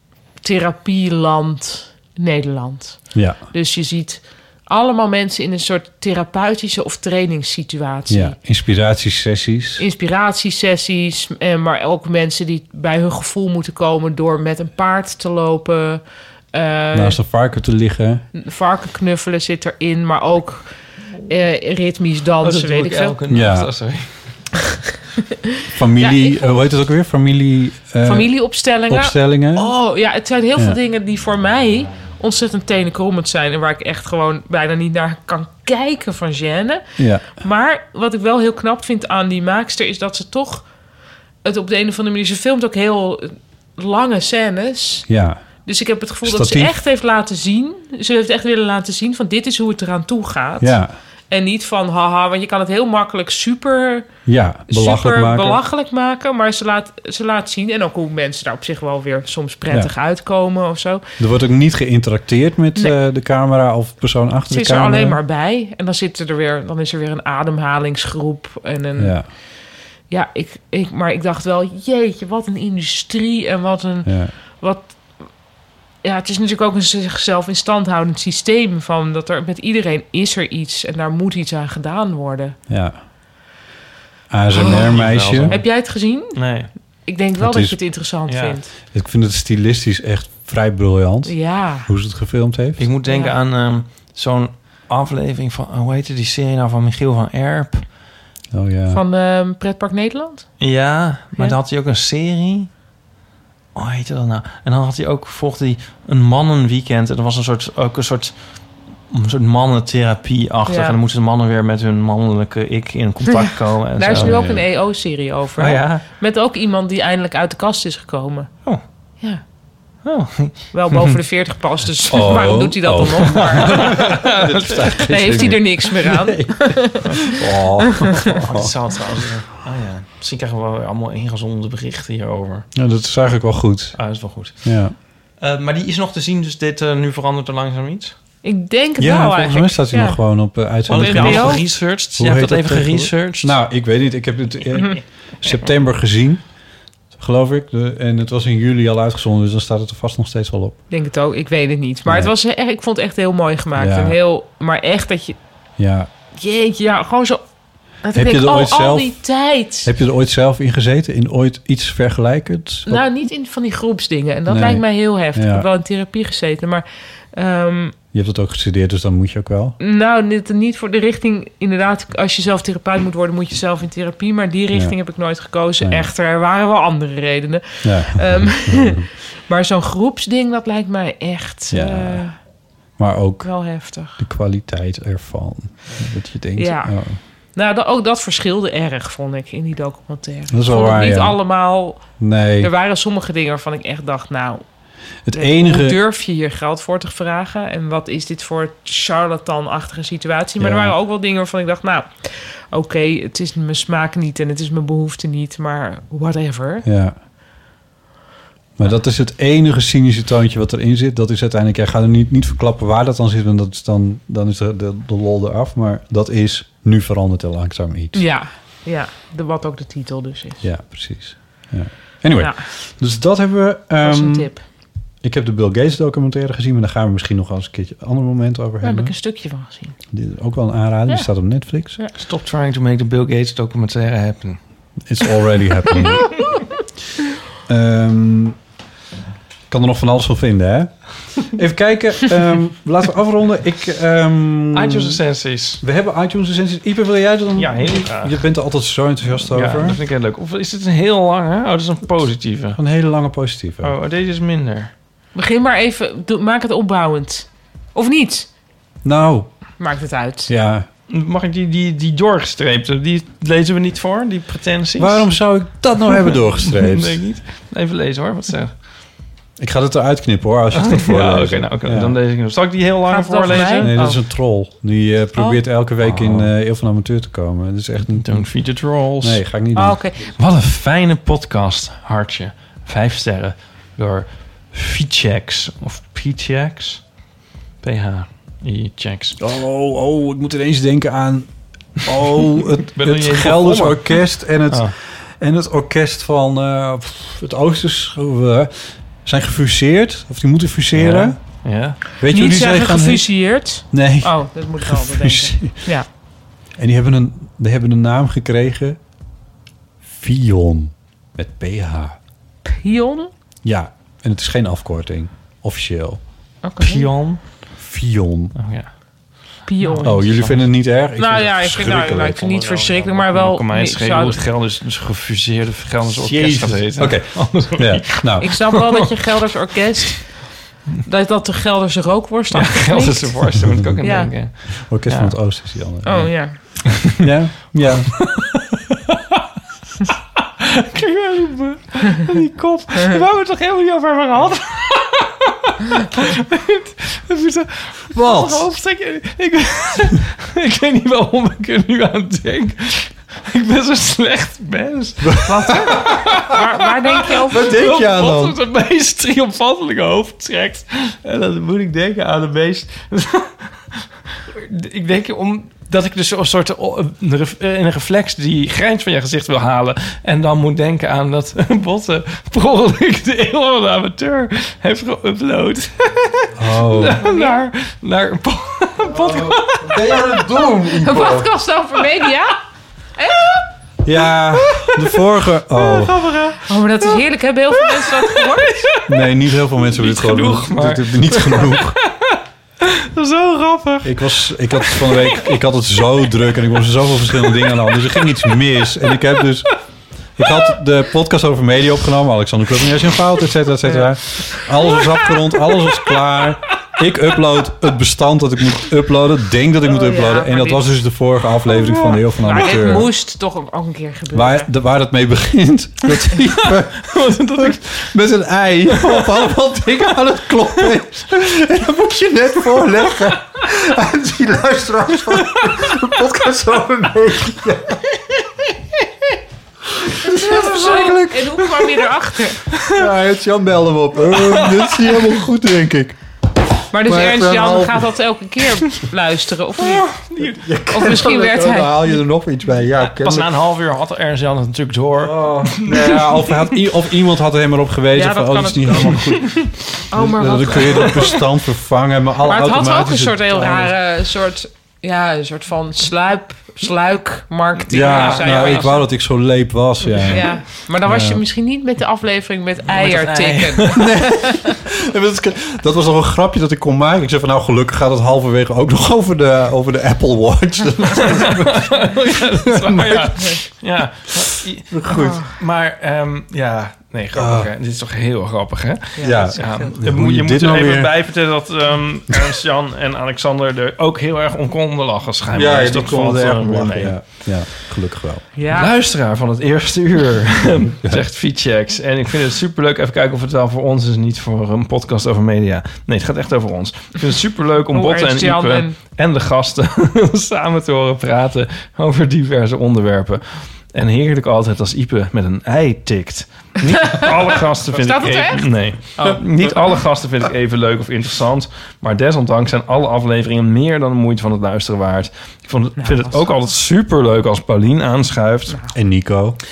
therapieland, Nederland. Ja, Dus je ziet allemaal mensen in een soort therapeutische of trainingssituatie. ja. inspiratiesessies. inspiratiesessies, en maar ook mensen die bij hun gevoel moeten komen door met een paard te lopen. Eh, Naast een varken te liggen. Varken knuffelen zit erin, maar ook eh, ritmisch Oh, dansen, dat weet weet ik veel. elke Ja. nacht. Oh, sorry. Familie, Ja, ik- eh, hoe heet het ook weer? Familie, eh, Familieopstellingen. opstellingen. Oh ja, het zijn heel Hm? Ja. veel dingen die voor mij ontzettend tenenkrommend zijn en waar ik echt gewoon bijna niet naar kan kijken van gêne. Ja. Maar wat ik wel heel knap vind aan die maakster is dat ze toch het op de een of andere manier. Ze filmt ook heel eh, lange scènes. Ja, Dus ik heb het gevoel dat Statief. ze echt heeft laten zien. Ze heeft echt willen laten zien van dit is hoe het eraan toe gaat. ja, En niet van haha, want je kan het heel makkelijk super, ja. Belachelijk super maken. belachelijk maken. Maar ze laat, ze laat zien. En ook hoe mensen daar op zich wel weer soms prettig uitkomen of zo. Er wordt ook niet geïnteracteerd met Nee. eh, de camera of de persoon achter Ze de is er camera. alleen maar bij. En dan, zit er weer, dan is er weer een ademhalingsgroep. En een, ja, Ja, ik, ik, maar ik dacht wel, jeetje, wat een industrie. En wat een, ja. wat. Ja, het is natuurlijk ook een zichzelf in stand houdend systeem van dat er met iedereen is er iets en daar moet iets aan gedaan worden. ja. ASMR-meisje. Oh. Heb jij het gezien? Nee. Ik denk wel Het dat is- je het interessant Ja. vindt. Ik vind het stilistisch echt vrij briljant. Ja. Hoe ze het gefilmd heeft. Ik moet denken Ja. aan ehm, zo'n aflevering van... Hoe heette die serie nou van Michiel van Erp? Oh ja. Van ehm, Pretpark Nederland? Ja, maar Ja. dan had hij ook een serie. Oh, hoe heette dat nou? En dan had hij ook, volgde hij een mannenweekend. En dat was een soort, ook een soort, een soort mannentherapie-achtig. Ja. En dan moesten de mannen weer met hun mannelijke ik in contact komen. En Daar is zo. nu ook ja. een EO-serie over. Oh ja. Met ook iemand die eindelijk uit de kast is gekomen. Oh. Ja. Oh. Wel boven de 40 pas, dus Oh. waarom doet hij dat Oh. dan nog? Maar... nee, heeft hij er niks meer aan? Oh. Oh, dat zou trouwens. eh, Oh ja. Misschien krijgen we wel weer allemaal ingezonde berichten hierover. Ja, dat is eigenlijk wel goed. Ah, dat is wel goed. Ja, Eh, maar die is nog te zien, dus dit eh, nu verandert er langzaam iets. Ik denk het ja wel volgens mij eigenlijk. staat hij Ja. nog gewoon op eh, Want uitzending. ik in heb de al NPO? geresearched. Hoe Je hebt heet dat even dat tegenwoordig? geresearched. Nou, ik weet niet. Ik heb het in september gezien, geloof ik. De, en het was in juli al uitgezonden, dus dan staat het er vast nog steeds wel op. Ik denk het ook, ik weet het niet. Maar Nee. het was, echt- ik vond het echt heel mooi gemaakt. Ja. En heel, maar echt dat je, Ja. jeetje, ja, gewoon zo... Dat Heb ik je denk, er oh, ooit al zelf- die tijd. Heb je er ooit zelf in gezeten? In ooit iets vergelijkends? Wat- Nou, niet in van die groepsdingen. En dat Nee. lijkt mij heel heftig. Ja. Ik heb wel in therapie gezeten. Maar Ehm, Je hebt dat ook gestudeerd, dus dan moet je ook wel. nou, niet, niet voor de richting. Inderdaad, als je zelf therapeut moet worden, moet je zelf in therapie. Maar die richting Ja. heb ik nooit gekozen. Nee. Echter, er waren wel andere redenen. Ja. Ehm, maar zo'n groepsding, dat lijkt mij echt Ja. eh, Maar ook wel heftig. de kwaliteit ervan. Dat je denkt, Ja. oh, Nou, dat, ook dat verschilde erg, vond ik, in die documentaire. Dat Ik is wel vond het waar, Niet ja. allemaal. nee. Er waren sommige dingen waarvan ik echt dacht, nou, Het Hoe enige... durf je hier geld voor te vragen? En wat is dit voor charlatan-achtige situatie? Maar Ja. er waren ook wel dingen waarvan ik dacht... nou, oké, het is mijn smaak niet en het is mijn behoefte niet... maar whatever. Ja. Maar dat is het enige cynische toontje wat erin zit. Dat is uiteindelijk... Ik ga er niet, niet verklappen waar dat dan zit, want dat is dan, dan is de, de, de lol eraf. Maar dat is, nu verandert er langzaam iets. Ja, ja de, wat ook de titel dus is. Ja, precies. Ja. Anyway, Ja, dus dat hebben we... dat is ehm, een tip. Ik heb de Bill Gates documentaire gezien, maar daar gaan we misschien nog wel eens een keertje een ander moment over Daar heb hebben. ik een stukje van gezien. Dit is ook wel een aanrader, die Ja. staat op Netflix. Stop trying to make the Bill Gates documentaire happen. It's already happening. Ehm, ik kan er nog van alles van vinden, hè? Even kijken. ehm, laten we afronden. Ik, Mm. ehm, iTunes recensies. We hebben iTunes recensies. Ipe, wil jij dat dan? Ja, heel graag. Je bent er altijd zo enthousiast Ja, over. dat vind ik heel leuk. Of is dit een heel lange? Oh, dat is een positieve. Een hele lange positieve. Oh, deze is minder. Begin maar even, doe- maak het opbouwend. Of niet, Nou, maakt het uit. ja. Mag ik die, die, die doorgestreepte? Die lezen we niet voor, die pretenties. Waarom zou ik dat nou hebben doorgestreept? Nee, ik niet. Even lezen hoor, wat zegt. Ik ga het eruit knippen, hoor, als je het gaat voorlezen. Ja, oké, nou, oké, Ja. dan lees ik hem. Zal ik die heel lang Gaat het over voorlezen? mij? Nee, dat Oh. is een troll. Die eh, Oh. probeert elke week in eh Eeuw van Amateur te komen. Dat is echt niet... Don't feed the trolls. Nee, ga ik niet doen. Ah, Oh, oké. Wat een fijne podcast, hartje. Vijf sterren door Fichex of Pichex. PH-I-Chex. Oh, oh, ik moet ineens denken aan... Oh, het, ben er het niet eens Gelders begonnen. Orkest en het, Ah. en het orkest van eh, pff, het Oosters eh, zijn gefuseerd. Of die moeten fuseren. Ja. Weet je hoe Niet die zijn zeggen gaan... gefusieerd. Nee. Oh, dat moet ik wel bedenken. Gefuseerd. Ja. En die hebben, een, die hebben een naam gekregen. Vion. Met PH. Pion? Ja, en het is geen afkorting. Officieel. Oké. Pion. Vion. Oh ja. Pion. Oh, jullie vinden het niet erg? Ik nou vind ja, het ik vind, nou, nou, ik vind het niet verschrikkelijk, maar Dan wel... kan mij ik, schelen hoe zou, het Gelders dus gefuseerde Gelders orkest Jezus. gaat heten. Oké. Ja, nou, ik snap wel dat je Gelders Orkest... dat, dat de Gelderse rookworst dan Gelders klinkt. worst, daar moet ik ook aan Ja. denken. Orkest Ja. van het Oosten is die andere. Oh ja. Ja? Ja. Kijk maar die, be- die kop. Daar hebben we het toch helemaal niet over hebben gehad? Het is een Wat? hoofdstuk. Ik, ik weet niet waarom ik er nu aan denk. Ik ben zo'n slecht mens. Waar, waar denk je over? Wat denk je aan Wat dan? het de meest triomfantelijke hoofd trekt. En dan moet ik denken aan de meest... ik denk om dat ik dus een soort eh, een ref- eh, een reflex die grijns van je gezicht wil halen. En dan moet denken aan dat Botten per ongeluk de heel van de amateur heeft geüpload. Oh. naar, naar een po- podcast. Ben je aan het doen? Een podcast over media? Ja, de vorige... Oh, Oh, maar dat is heerlijk. Hebben heel veel mensen dat gehoord? nee, niet heel veel mensen hebben dit gewoon... genoeg, maar- Dit- dit- Niet genoeg. Oh. Zo grappig. Ik, was, ik had van de week... Ik had het zo druk en ik was er zoveel verschillende dingen aan de hand. Dus er ging iets mis. En ik heb dus... Ik had de podcast over media opgenomen. Alexander Klupping is een fout, et cetera, et cetera. Alles was afgerond, alles was klaar. Ik upload het bestand dat ik moet uploaden. Denk dat ik moet Oh ja, uploaden. en maar dat dit- was dus de vorige aflevering van de Heel van de Maar Amateur. het moest toch ook een keer gebeuren. Waar, de, waar het mee begint. Dat hij met een ei op allemaal dingen aan het kloppen is. En dat moet je net voorleggen aan die luisteraars van de podcast over mee. verschrikkelijk. En hoe kwam je erachter? Ja, het Jan belde me op. Eh, dit is niet helemaal goed, denk ik. Maar dus Maar ik Ernst ben Jan half- gaat dat elke keer luisteren, of niet? Of misschien werd Dan hij... haal je er nog iets bij. Ja, Pas na kennelijk. een half uur had Ernst Jan het natuurlijk door. Oh. Nee, ja, of, hij had i- of iemand had er helemaal op gewezen. Ja, van, dat oh, kan dat is niet helemaal goed. Oh, maar Dan wat... kun je dat bestand vervangen. Maar, alle Maar het had ook een automatische soort heel timers. rare soort... ja, een soort van sluip, sluikmarketing. Ja, zou je nou, wel ik wou dat ik zo leep was. Ja. zeggen. ja. Maar dan was Ja. je misschien niet met de aflevering met ei. eier tikken. Ja, maar dat, dat was nog een grapje dat ik kon maken. Ik zei van nou, gelukkig gaat het halverwege ook nog over de, over de Apple Watch. ja. ja. Goed. Oh, Maar ehm, ja, nee, grappig. hè? Dit is toch heel grappig, hè? Ja. dat is echt Ja, heel- je Hoe moet, je je dit moet er nou even weer- bij vertellen dat ehm, Ernst Jan en Alexander er ook heel erg om konden lachen schijnbaar. Dus dat valt, eh, weer mee. ja. ja, gelukkig wel. Ja, Luisteraar van het eerste uur, zegt Fichex. En ik vind het superleuk. Even kijken of het wel voor ons is, niet voor een podcast over media. Nee, het gaat echt over ons. Ik vind het superleuk om Hoe Botten en Ernst Jan Ipe en... en- de gasten samen te horen praten over diverse onderwerpen. En heerlijk altijd als Ipe met een ei tikt. Niet alle gasten vind Staat Oh. ik dat er even... Nee. Niet alle gasten vind ik even leuk of interessant. Maar desondanks zijn alle afleveringen meer dan de moeite van het luisteren waard. Ik vond het, vind het Nou, was- ook altijd superleuk als Paulien aanschuift. En Nico?